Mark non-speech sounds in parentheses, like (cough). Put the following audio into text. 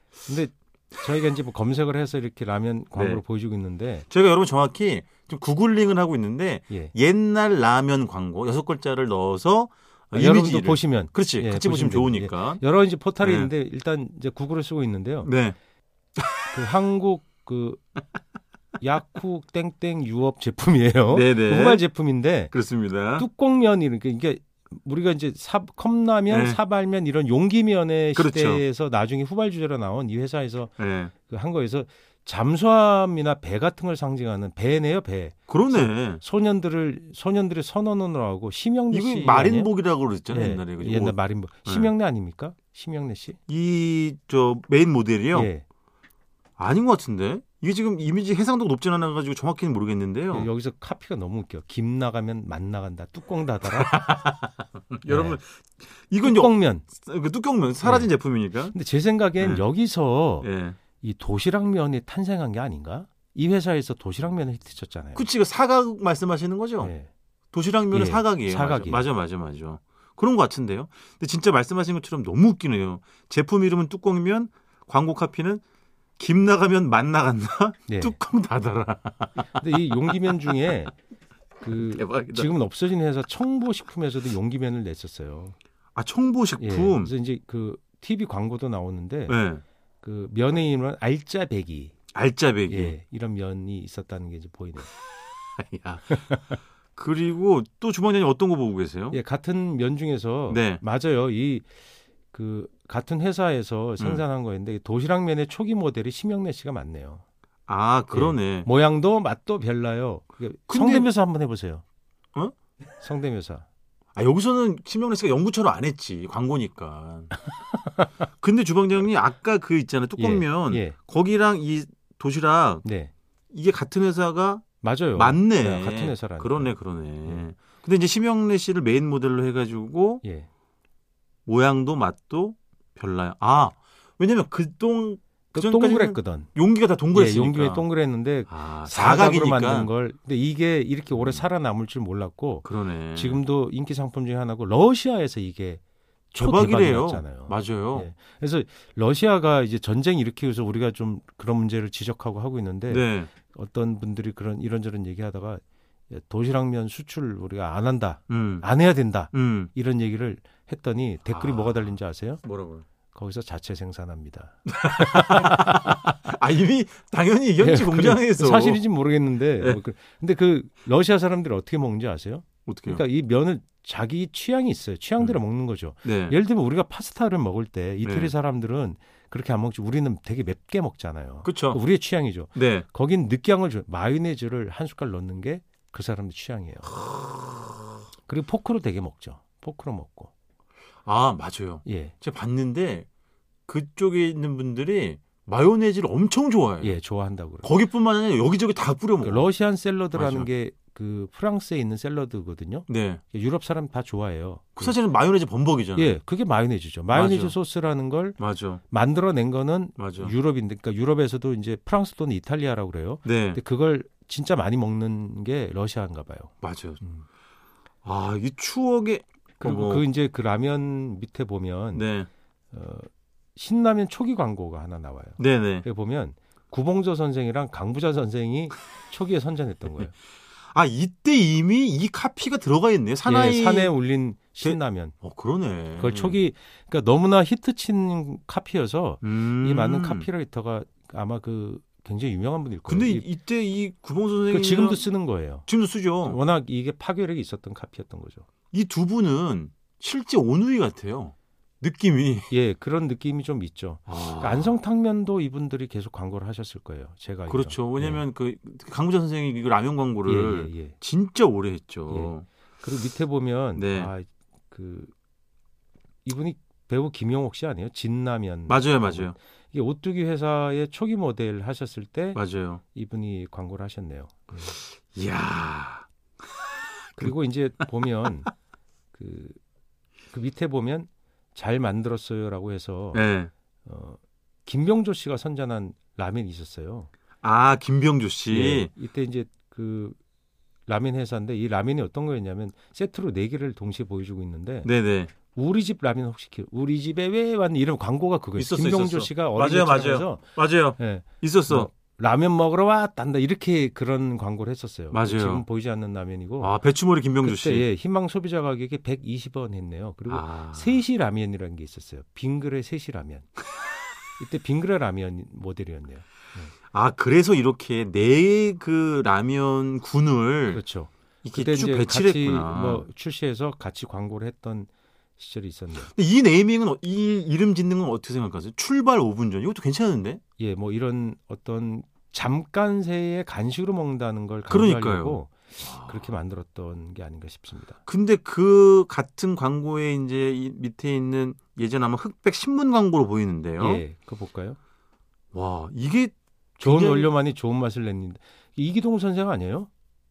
근데 저희가 이제 뭐 검색을 해서 이렇게 라면 광고를 네. 보여주고 있는데 저희가 여러분 정확히 좀 구글링을 하고 있는데 예. 옛날 라면 광고 여섯 글자를 넣어서 아, 여러분도 이미지를. 보시면 그렇지. 예, 같이 보시면 보시면 됩니다. 좋으니까. 여러 이제 포털이 네. 있는데 일단 이제 구글을 쓰고 있는데요. 네. 그 한국 그 (laughs) 야쿠 땡땡 유업 제품이에요. 네네. 후발 제품인데 그렇습니다. 뚜껑면 이런 게 이게 우리가 이제 사, 컵라면, 네. 사발면 이런 용기면의 그렇죠. 시대에서 나중에 후발 주제로 나온 이 회사에서 네. 그 한 거에서 잠수함이나 배 같은 걸 상징하는 배네요 배 그러네. 소년들을 소년들의 선언으로 하고 심영래 씨 이거 마린복이라고 그랬잖아요 아니에요? 옛날에 예, 그죠? 옛날 마린보 네. 심영래 아닙니까 심영래 씨 이저 메인 모델이요 예. 아닌 것 같은데 이게 지금 이미지 해상도가 높진 않아가지고 정확히는 모르겠는데요. 예, 여기서 카피가 너무 웃겨 김 나가면 맛 나간다 뚜껑 닫아라 예. 여러분 이건 뚜껑... 뚜껑면 예. 그 뚜껑면 사라진 제품이니까. 근데 제 생각엔 네. 여기서 예. 이 도시락면이 탄생한 게 아닌가 이 회사에서 도시락면을 히트쳤잖아요 그치 그 사각 말씀하시는 거죠? 예. 도시락면은 예, 사각이에요. 사각이에요. 맞아 맞아 맞아. 맞아. 그런 것 같은데요. 근데 진짜 말씀하신 것처럼 너무 웃기네요. 제품 이름은 뚜껑면 광고 카피는 김 나가면 만 나간다. (laughs) 예. 뚜껑 닫아라. 근데 이 용기면 중에 그 (laughs) 대박이다. 지금은 없어진 회사 청보식품에서도 용기면을 냈었어요. 아 예, 청보식품. 그래서 이제 그 TV 광고도 나오는데 예. 그 면의 이름은 알짜배기 알짜배기. 예, 이런 면이 있었다는 게 이제 보이네요. (laughs) 야. 그리고 또 주방장님 어떤 거 보고 계세요? 예, 같은 면 중에서 네. 맞아요. 이 그 같은 음. 회사에서 생산한 거인데 도시락면의 초기 모델이 심영래 씨가 맞네요. 아 예. 그러네. 모양도 맛도 별나요. 그게 근데- 성대묘사 한번 해보세요. 어? 성대묘사. 아 여기서는 심영래 씨가 연구처럼 안 했지 (laughs) 광고니까. 근데 주방장님 아까 그 있잖아요 뚜껑면 예, 예, 거기랑 이 도시락 네, 이게 같은 회사가 맞아요. 맞네. 네, 같은 회사라는. 그러네 그러네. 예. 근데 이제 심영래 씨를 메인 모델로 해가지고 예, 모양도 맛도 별나요. 아 왜냐면 그동 그 그전까지는 동그랬거든. 용기가 다 예, 동그랬으니까. 용기에 동그랬는데 아 사각으로 사각이니까. 만든 걸. 근데 이게 이렇게 오래 음. 살아남을 줄 몰랐고 그러네. 지금도 인기 상품 중에 하나고 러시아에서 이게 초대박이 대박이래요. 났잖아요. 맞아요. 예. 그래서 러시아가 이제 전쟁 일으키고서 우리가 좀 그런 문제를 지적하고 하고 있는데 네. 어떤 분들이 그런 이런저런 얘기하다가 도시락면 수출 우리가 안 한다, 음. 안 해야 된다 음. 이런 얘기를 했더니 댓글이 아. 뭐가 달린지 아세요? 뭐라고요? 거기서 자체 생산합니다. 아 이미 당연히 이겼지 예, 공장에서 그래. 사실인지 모르겠는데 예. 뭐 그- 근데 그 러시아 사람들이 어떻게 먹는지 아세요? 어떻게요? 그러니까 이 면을 자기 취향이 있어요. 취향대로 먹는 거죠. 네. 예를 들면 우리가 파스타를 먹을 때 이태리 네. 사람들은 그렇게 안 먹지. 우리는 되게 맵게 먹잖아요. 그렇죠. 우리의 취향이죠. 네. 거긴 느끼한 걸 줘. 마요네즈를 한 숟갈 넣는 게 그 사람의 취향이에요. 그리고 포크로 되게 먹죠. 포크로 먹고. 아 맞아요. 예. 제가 봤는데 그쪽에 있는 분들이 마요네즈를 엄청 좋아해요. 예, 좋아한다고 그래요. 거기뿐만 아니라 여기저기 다 뿌려 그 먹어. 요 러시안 샐러드라는 맞아. 게 그 프랑스에 있는 샐러드거든요. 네. 유럽 사람 다 좋아해요. 그 사실은 마요네즈 범벅이잖아요. 예, 그게 마요네즈죠. 마요네즈 맞아. 소스라는 걸 맞아. 만들어낸 만들어낸 거는 맞아. 유럽인데, 그러니까 유럽에서도 이제 프랑스 또는 이탈리아라고 그래요. 네. 근데 그걸 진짜 많이 먹는 게 러시아인가 봐요. 맞아요. 음. 아 이 추억의 그리고 어머. 그 이제 그 라면 밑에 보면 네. 어, 신라면 초기 광고가 하나 나와요. 네네. 그기 보면 구봉조 선생이랑 강부자 선생이 초기에 선전했던 (laughs) 거예요. 아 이때 이미 이 카피가 들어가 있네요. 사나이. 예, 산에 울린 신라면. 어 그러네. 그걸 초기 그러니까 너무나 히트친 카피여서 음. 이 많은 카피라이터가 아마 그 굉장히 유명한 분일 거예요. 근데 이- 이때 이 어. 구봉 선생님 그 지금도 쓰는 어. 거예요. 지금도 쓰죠. 워낙 이게 파괴력이 있었던 카피였던 거죠. 이 두 분은 실제 오누이 같아요. 느낌이. 예, 그런 느낌이 좀 있죠. 아. 그러니까 안성탕면도 이분들이 계속 광고를 하셨을 거예요. 제가 알기로. 그렇죠. 왜냐하면 그 강구자 선생이 그 라면 예. 예, 광고를 예, 예. 진짜 오래 했죠. 그리고 밑에 보면 네. 아, 그 이분이 배우 김용옥 씨 아니에요? 진라면 맞아요, 맞아요, 이게 오뚜기 회사의 초기 모델 하셨을 때 맞아요. 이분이 광고를 하셨네요. 이야, 그리고 이제 보면 그, 그 밑에 보면 잘 만들었어요라고 해서 네. 어, 김병조 씨가 선전한 라면이 있었어요. 아 김병주 씨, 예, 이때 이제 그 라면 회사인데 이 라면이 어떤 거였냐면 세트로 네 개를 동시에 보여주고 있는데 네, 네, 우리 집 라면 혹시 기 우리 집에 왜 왔니 이런 광고가 그거예요. 있었어, 김병조 있었어. 씨가 맞아요, 맞아요. 어린이집에서 맞아요. 예, 있었어. 뭐 라면 먹으러 왔다 한다 이렇게 그런 광고를 했었어요. 맞아요. 지금 보이지 않는 라면이고 아 배추머리 김병주 씨. 어. 그때 예, 희망 소비자 가격이 120원 했네요. 그리고 아. 세시 라면이라는 게 있었어요. 빙그레 세시 라면. 이때 빙그레 라면 모델이었네요. 아 그래서 이렇게 네 그 라면 군을 그렇죠. 이렇게 그때 쭉 이제 배치를 같이 했구나. 뭐 출시해서 같이 광고를 했던 시절이 있었네요. 근데 이 네이밍은 어- 이 이름 짓는 건 어떻게 생각하세요? 출발 5분 전 이것도 괜찮은데? 예, 뭐 이런 어떤 잠깐 새에 간식으로 먹는다는 걸 그러니까요. 강조하려고 그렇게 만들었던 게 아닌가 싶습니다. 근데 그 같은 광고에 이제 이 밑에 있는 예전 아마 흑백 신문 광고로 보이는데요. 예, 그거 볼까요? 와 이게 좋은 굉장히- 원료만이 좋은 맛을 냈는데 이기동 선생 아니에요?